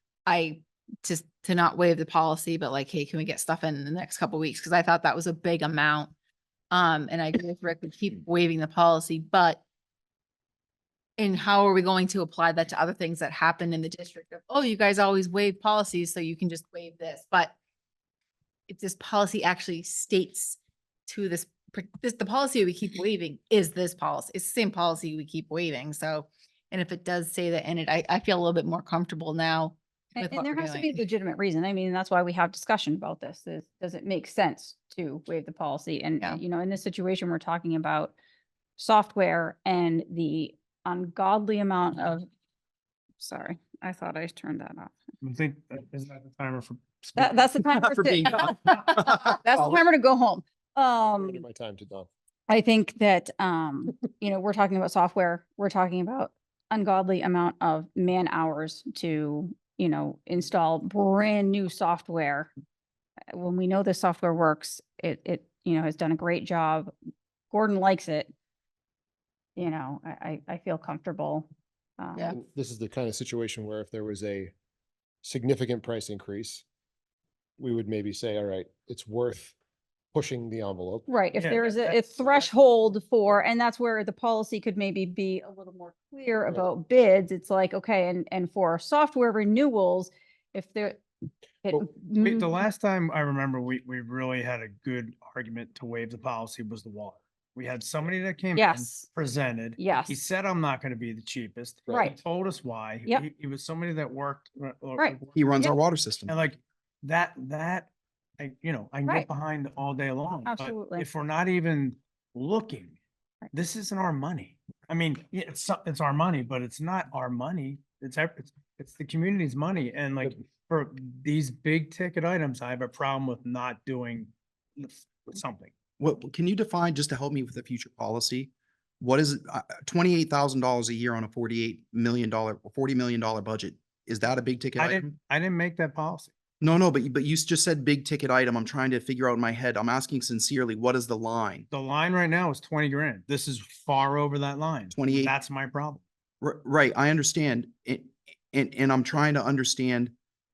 I just to not waive the policy, but like, hey, can we get stuff in the next couple weeks? Because I thought that was a big amount. Um, and I agree with Rick, we keep waiving the policy, but and how are we going to apply that to other things that happen in the district of, oh, you guys always waive policies, so you can just waive this, but if this policy actually states to this, par- this, the policy we keep waiving is this policy, it's the same policy we keep waiving, so and if it does say that in it, I, I feel a little bit more comfortable now. And with what and there we're has to be doing. a legitimate reason. I mean, that's why we have discussion about this. Is, does it make sense to waive the policy? And, Yeah. uh, you know, in this situation, we're talking about software and the ungodly amount of, sorry, I thought I turned that off. I think, isn't that the timer for? That, that's the time. For to- being done. That's the timer to go home. Um. Give My time to Don. I think that, um, you know, we're talking about software, we're talking about ungodly amount of man hours to, you know, install brand new software. Uh, When we know the software works, it, it, you know, has done a great job. Gordon likes it. You know, I, I, I feel comfortable. um, Yeah. And This is the kind of situation where if there was a significant price increase, we would maybe say, all right, it's worth pushing the envelope. Right, if Yeah, there is that- a- a that's- that's- threshold for, and that's where the policy could maybe be a little more clear Right. about bids, it's like, okay, and, and for software renewals, if there. it- Well, We- The Mm, last time I remember, we, we really had a good argument to waive the policy was the water. We had somebody that came. in, Yes, Presented. He yes, said, I'm not gonna be the cheapest. He Right. Told us why. Yep. He- He was somebody that worked. uh, uh, Right. He runs Yeah. our water system. And like, that, that, I, you know, I can get Right. behind all day long. but Absolutely. If we're not even looking, Right. this isn't our money. I mean, yeah, it's, so- it's our money, but it's not our money. It's, ev- it's, it's the community's money. And like, for these big ticket items, I have a problem with not doing s- something. What, what- can you define, just to help me with the future policy? What is, uh, twenty-eight thousand dollars a year on a forty-eight million dollar, or forty million dollar budget? Is that a big ticket I didn't, item? I didn't make that policy. No, no, but, you- but you s- just said big ticket item. I'm trying to figure out in my head. I'm asking sincerely, what is the line? The line right now is twenty grand. This is far over that line. Twenty-eight, That's my problem. r- right, I understand. And, and, and I'm trying to understand